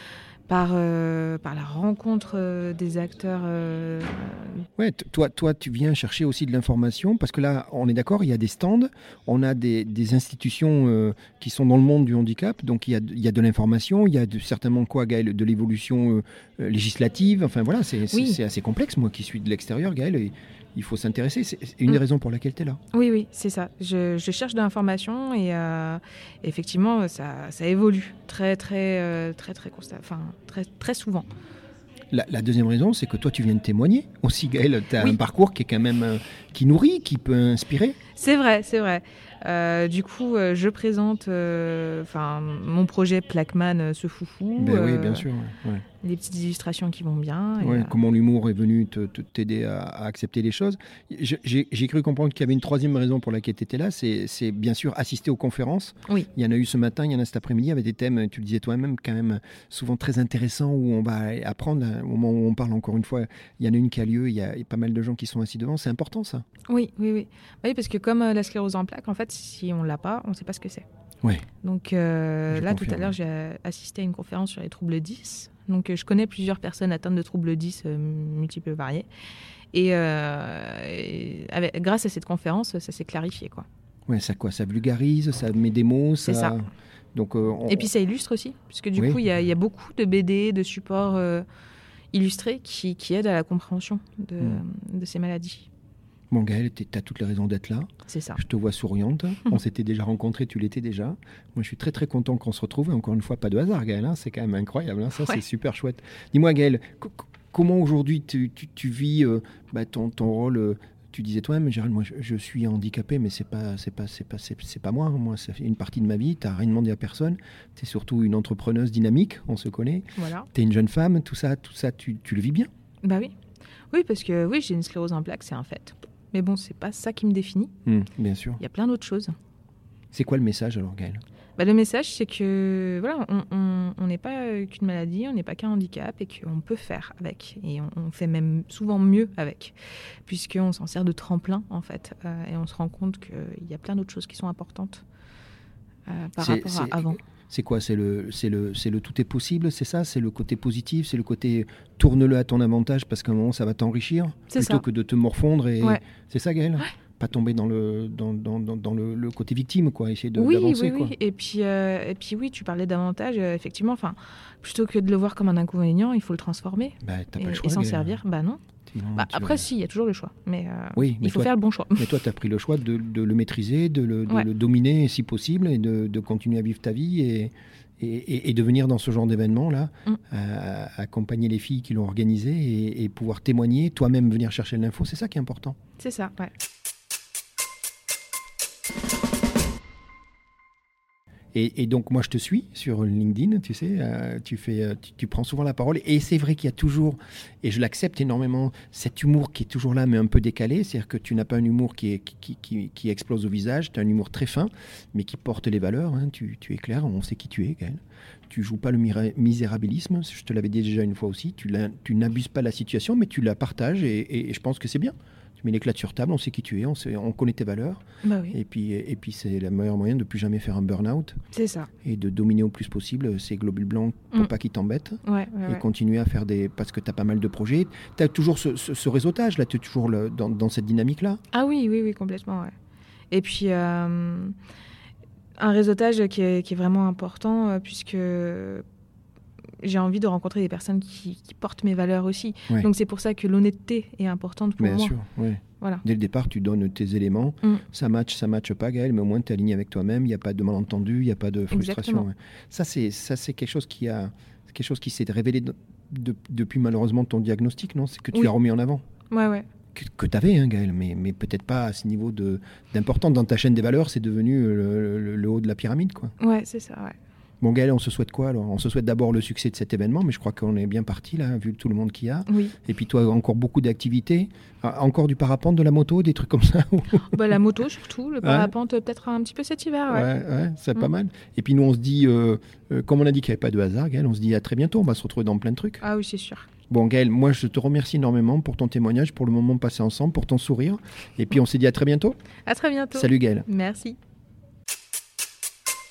par, euh, par la rencontre euh, des acteurs. euh, Ouais, t- toi, toi, tu viens chercher aussi de l'information parce que là, on est d'accord, il y a des stands, on a des, des institutions euh, qui sont dans le monde du handicap, donc il y a, de- il y a de l'information, il y a de- certainement quoi, Gaël, de l'évolution euh, euh, législative. Enfin voilà, c'est c'est- Oui. c'est assez complexe. Moi qui suis de l'extérieur, Gaël, et il faut s'intéresser. C'est c'est une Mm. des raisons pour laquelle tu es là. Oui, oui, c'est ça. Je, je cherche de l'information et euh, effectivement, ça, ça évolue très, très, euh, très, très, constat, enfin, très, très souvent. La, la deuxième raison, c'est que toi, tu viens de témoigner aussi, Gaël. Tu as Oui. un parcours qui est quand même euh, qui nourrit, qui peut inspirer. C'est vrai, c'est vrai. Euh, du coup, euh, je présente euh, enfin, mon projet Plaqueman, euh, ce foufou. Ben oui, euh, bien sûr. ouais, ouais. Les petites illustrations qui vont bien. et, Ouais, euh, Comment l'humour est venu te- te- t'aider à, à accepter les choses. Je- J'ai j'ai cru comprendre qu'il y avait une troisième raison pour laquelle tu étais là, c'est c'est bien sûr assister aux conférences. Oui. Il y en a eu ce matin, il y en a cet après-midi, avec des thèmes, tu le disais toi-même, quand même souvent très intéressants où on va apprendre, hein, au moment où on parle encore une fois, il y en a une qui a lieu, il y a pas mal de gens qui sont assis devant, c'est important ça. Oui, oui, oui. Bah oui, parce que comme euh, la sclérose en plaques, en fait, si on l'a pas, on ne sait pas ce que c'est. Ouais. Donc euh, Je là, tout confirme. à l'heure, j'ai assisté à une conférence sur les troubles 10. Donc euh, je connais plusieurs personnes atteintes de troubles 10 euh, multiples variés. Et, euh, et avec- grâce à cette conférence, ça s'est clarifié. quoi. Ouais, ça quoi Ça vulgarise, ça met des mots, ça. C'est ça. Donc, euh, on- Et puis ça illustre aussi, puisque du Oui. coup, il y, a- il y a beaucoup de BD, de supports euh, illustrés qui, qui aident à la compréhension de, Mm. de ces maladies. Bon, Gaëlle, t'es- t'as toutes les raisons d'être là. C'est ça. Je te vois souriante. On s'était déjà rencontrés, tu l'étais déjà. Moi, je suis très très content qu'on se retrouve. Et encore une fois, pas de hasard, Gaël. hein. C'est quand même incroyable. hein. Ça, Ouais. c'est super chouette. Dis-moi, Gaël, co- co- comment aujourd'hui tu, tu- tu vis euh, bah, ton, ton rôle euh, tu disais toi-même, Gérald, moi je, je suis handicapé, mais c'est pas, c'est pas, c'est pas, c'est, c'est pas moi. hein. Moi, ça fait une partie de ma vie. T'as rien demandé à personne. T'es surtout une entrepreneuse dynamique. On se connaît. Voilà. T'es une jeune femme. Tout ça, tout ça, tu, tu le vis bien. Bah oui. Oui, parce que oui, j'ai une sclérose en plaques, c'est un fait. Mais bon, c'est pas ça qui me définit. bien sûr. Il y a plein d'autres choses. C'est quoi le message alors, Gaël Bah, le message, c'est que voilà, on- on on n'est pas euh, qu'une maladie, on n'est pas qu'un handicap et qu'on peut faire avec. Et on, on fait même souvent mieux avec, puisqu'on s'en sert de tremplin en fait. Euh, et on se rend compte qu'il y a plein d'autres choses qui sont importantes euh, par C'est- rapport à c'est- avant. C'est quoi C'est le, c'est le, c'est le tout est possible, c'est ça C'est le côté positif, c'est le côté tourne-le à ton avantage parce qu'à un moment ça va t'enrichir C'est plutôt ça. que de te morfondre et Ouais. c'est ça, Gaël. Pas tomber dans le dans, dans, dans- dans le, le côté victime quoi, essayer de oui, d'avancer oui, quoi. oui. Et puis, euh, et puis oui, tu parlais davantage, euh, effectivement. Enfin, plutôt que de le voir comme un inconvénient, il faut le transformer Bah, t'as et, pas et le choix. s'en Gaël. servir. Bah non. Sinon, Bah, tu après, vas- si, il y a toujours le choix, mais euh, oui, mais il faut toi, faire le bon choix. mais toi, t'as pris le choix de, de le maîtriser, de le, de Ouais. le dominer si possible et de, de continuer à vivre ta vie et et, et- et de venir dans ce genre d'événement là, Mm. à- à accompagner les filles qui l'ont organisé et, et pouvoir témoigner, toi-même venir chercher l'info, c'est ça qui est important. C'est ça. Ouais. Et, et donc moi je te suis sur LinkedIn, tu sais, euh, tu fais, euh, tu, tu prends souvent la parole. Et c'est vrai qu'il y a toujours, et je l'accepte énormément, cet humour qui est toujours là, mais un peu décalé. C'est-à-dire que tu n'as pas un humour qui, est- qui, qui- qui- qui explose au visage, tu as un humour très fin, mais qui porte les valeurs. hein. Tu, tu es clair, on sait qui tu es, Gaël. Tu joues pas le mira- misérabilisme, je te l'avais dit déjà une fois aussi. Tu, l'as- tu n'abuses pas la situation, mais tu la partages, et, et- et je pense que c'est bien. Tu mets les clats sur table, on sait qui tu es, on, sait- on connaît tes valeurs, Bah oui, et puis, et puis c'est le meilleur moyen de plus jamais faire un burn-out c'est ça. et de dominer au plus possible ces globules blancs pour Mm. pas qu'ils t'embêtent Ouais, ouais, et ouais. continuer à faire des parce que tu as pas mal de projets tu as toujours ce, ce- ce réseautage là tu es toujours le- dans, dans cette dynamique là Ah oui, oui, oui, complètement. ouais. Et puis, euh, un réseautage qui est, qui est vraiment important, euh, puisque j'ai envie de rencontrer des personnes qui, qui portent mes valeurs aussi. Ouais. Donc, c'est pour ça que l'honnêteté est importante pour bien moi. sûr ouais. Voilà. dès le départ tu donnes tes éléments Mm. ça match ça match pas Gaël mais au moins tu es aligné avec toi-même il n'y a pas de malentendu il n'y a pas de frustration Exactement. ouais. ça c'est ça c'est quelque chose qui a c'est quelque chose qui s'est révélé de- de- depuis malheureusement ton diagnostic non c'est que tu Oui. as remis en avant Ouais, ouais. que, tu avais, hein, Gaël, mais, mais peut-être pas à ce niveau de- d'importance. Dans ta chaîne des valeurs, c'est devenu le- le- le haut de la pyramide. quoi. Ouais, c'est ça. ouais. Bon Gaël, on se souhaite quoi alors On se souhaite d'abord le succès de cet événement, mais je crois qu'on est bien parti là, vu tout le monde qu'il y a. Oui. Et puis toi, encore beaucoup d'activités, Ah, encore du parapente, de la moto, des trucs comme ça. ouais, bah, la moto, surtout. Le parapente, euh, peut-être un petit peu cet hiver. ouais. ouais, c'est Mm. pas mal. Et puis nous, on se dit, euh, euh, comme on a dit qu'il n'y avait pas de hasard, Gaël, on se dit à très bientôt, on va se retrouver dans plein de trucs. Ah oui, c'est sûr. Bon Gaël, moi je te remercie énormément pour ton témoignage, pour le moment passé ensemble, pour ton sourire. Et puis on se dit à très bientôt. À très bientôt. Salut Gaël. Merci.